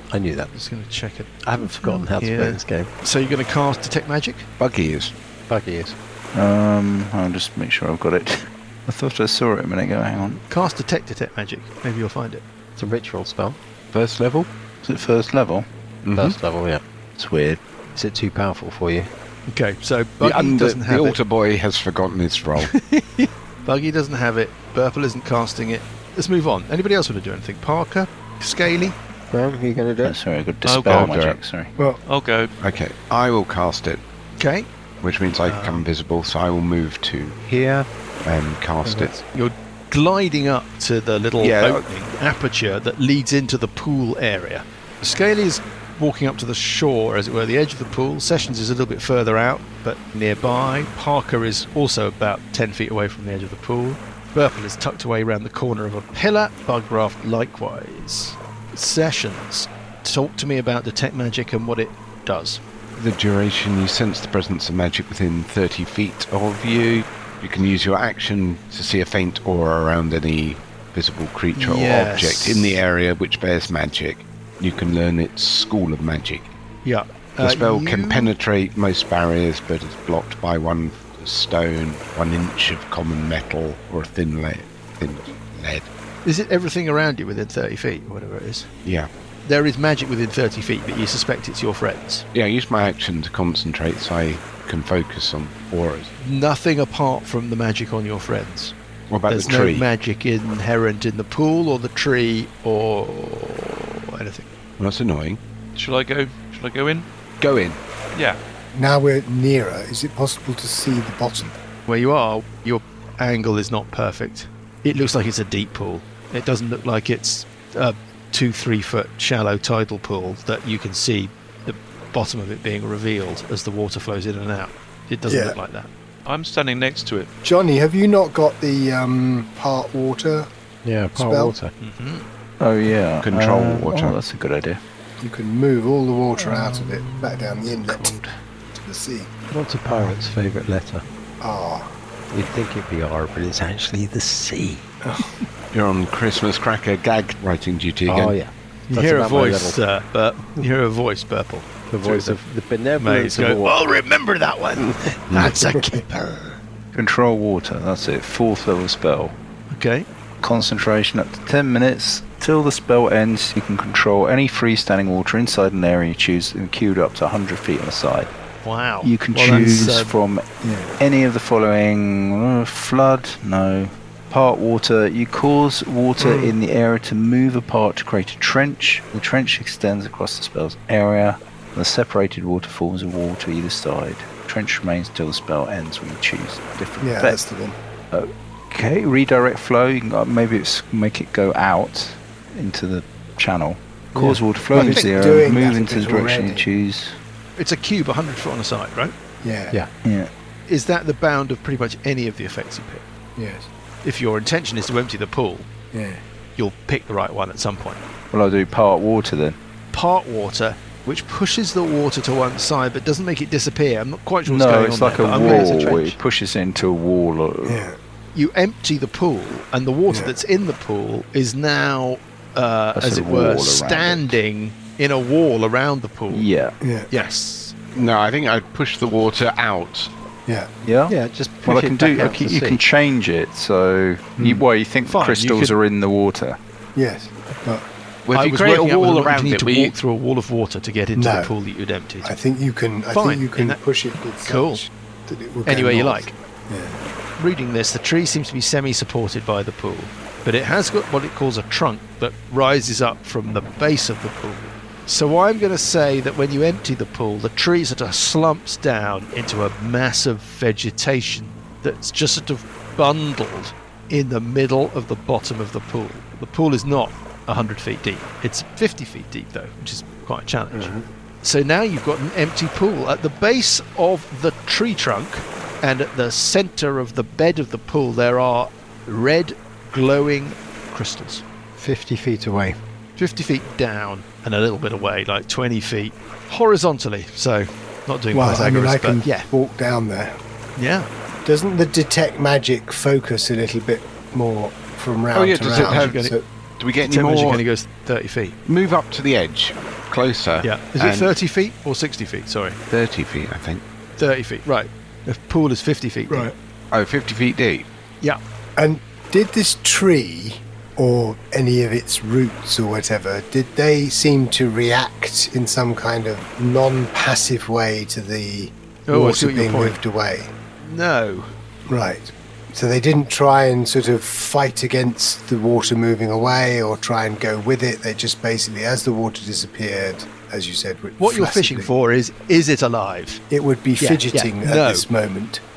I knew that. Just going to check it. I haven't forgotten how to Yeah. play this game. So you're going to cast detect magic? Bug ears. Buggy is. Um, I'll just make sure I've got it. I thought I saw it a minute ago. Hang on. Cast detect detect magic. Maybe you'll find it. It's a ritual spell. First level. Is it first level? First level, yeah. It's weird. Is it too powerful for you? Okay. So The, Buggy under, doesn't the have altar boy has forgotten his role. it. Buggy doesn't have it. Burple isn't casting it. Let's move on. Anybody else want to do anything? Parker, Scaly. Graham, are you going to do Oh, it? sorry, I got Oh, dispel God, magic. Derek. Sorry. Well, I'll go. okay, I will cast it, Okay. which means I become visible, so I will move to here and cast it. You're gliding up to the little Yeah. opening aperture that leads into the pool area. Scaly is walking up to the shore, as it were, the edge of the pool. Sessions is a little bit further out, but nearby. Parker is also about 10 feet away from the edge of the pool. Burple is tucked away around the corner of a pillar. Bugraft likewise. Sessions, talk to me about detect magic and what it does. The duration you sense the presence of magic within 30 feet of you. You can use your action to see a faint aura around any visible creature or Yes. object in the area which bears magic. You can learn its school of magic. Yeah. The uh, spell can you- penetrate most barriers, but is blocked by one stone, one inch of common metal, or a thin lead. Thin lead. Is it everything around you within 30 feet, or whatever it is? Yeah. There is magic within 30 feet, but you suspect it's your friends. Yeah, I use my action to concentrate so I can focus on auras. Nothing apart from the magic on your friends. What about There's the tree? no magic inherent in the pool or the tree or anything. well, that's annoying. Shall I go? Shall I go in? Go in. Yeah. now we're nearer. Is it possible to see the bottom? Where you are, your angle is not perfect. It looks like it's a deep pool. It doesn't look like it's a two, three foot shallow tidal pool that you can see the bottom of it being revealed as the water flows in and out. It doesn't Yeah. look like that. I'm standing next to it. Johnny, have you not got the um, part water? Yeah, Spell. power water. Oh yeah. Control uh, water. Oh, that's a good idea. You can move all the water out of it Oh, back down the inlet to the sea. What's a pirate's favourite letter? Ah, You'd think it'd be R, but it's actually the C. You're on Christmas cracker gag writing duty again. Oh, yeah. You That's hear a about my voice, level. uh, Bur- you hear a voice, Purple. the voice of the benevolence Maze go, of all. well, remember that one. Hmm. That's a keeper. Control water. That's it. Fourth level spell. Okay. Concentration up to 10 minutes. Till the spell ends, you can control any freestanding water inside an area you choose and queued up to 100 feet on the side. Wow. You can Well, that's, choose um, uh, from any of the following uh, flood, no, part water. You cause water Hmm. in the area to move apart to create a trench. The trench extends across the spell's area. The separated water forms a wall to either side. Trench remains till the spell ends when you choose a different yeah, effect. that's the one. Okay, redirect flow. You can go, maybe it's make it go out into the channel. Cause water flow Well, I into the think area, doing move that into is the direction you already- choose. It's a cube, 100 foot on a side, right? Yeah. Yeah. Yeah. Is that the bound of pretty much any of the effects you pick? Yes. If your intention is to empty the pool, Yeah. you'll pick the right one at some point. Well, I'll do part water then. Part water, which pushes the water to one side but doesn't make it disappear. I'm not quite sure what's no, going it's on like there, a but I'm gonna- it's wall. trench. It pushes into a wall. Or, Yeah. You empty the pool, and the water Yeah. that's in the pool is now, uh, A as sort it of were, wall around it. standing in a wall around the pool. yeah. Yeah. Yes. No, I think I'd push the water out. Yeah. Yeah. Yeah, just push Well, I it can back do. I out can, to you sea. can change it. So, you, Hmm. well, you think Fine, you crystals could- are in the water? Yes. But Well, I if you was create a working out whether or wall not around you need it, to we walk through a wall of water to get into No. the pool that you'd emptied. I think you can. I Fine, think you in can that- push it. with such Cool. That it will go Any way you north. like. Yeah. Reading this, the tree seems to be semi-supported by the pool, but it has got what it calls a trunk that rises up from the base of the pool. So I'm going to say that when you empty the pool, the tree sort of slumps down into a mass of vegetation that's just sort of bundled in the middle of the bottom of the pool. The pool is not 100 feet deep. It's 50 feet deep, though, which is quite a challenge. Mm-hmm. So now you've got an empty pool. At the base of the tree trunk and at the center of the bed of the pool, there are red glowing crystals. 50 feet away. 50 feet down and a little bit away, like 20 feet horizontally. So, not doing Well, I Pythagoras, mean, I but can yeah, walk down there. yeah. Doesn't the detect magic focus a little bit more from round Oh, yeah, to does it round? have- So- Do we get any Temperature more? only goes 30 feet. Move up to the edge, closer. Yeah. Is it and 30 feet or 60 feet? Sorry. 30 feet, I think. 30 feet, right. The pool is 50 feet. deep. right. Oh, 50 feet deep. Yeah. And did this tree or any of its roots or whatever, did they seem to react in some kind of non-passive way to the Oh, I see water what your being point. moved away? No. Right. So they didn't try and sort of fight against the water moving away or try and go with it. They just basically, as the water disappeared, as you said, with What you're fishing flaccidly, for is is it alive? it would be yeah, fidgeting at no. this moment.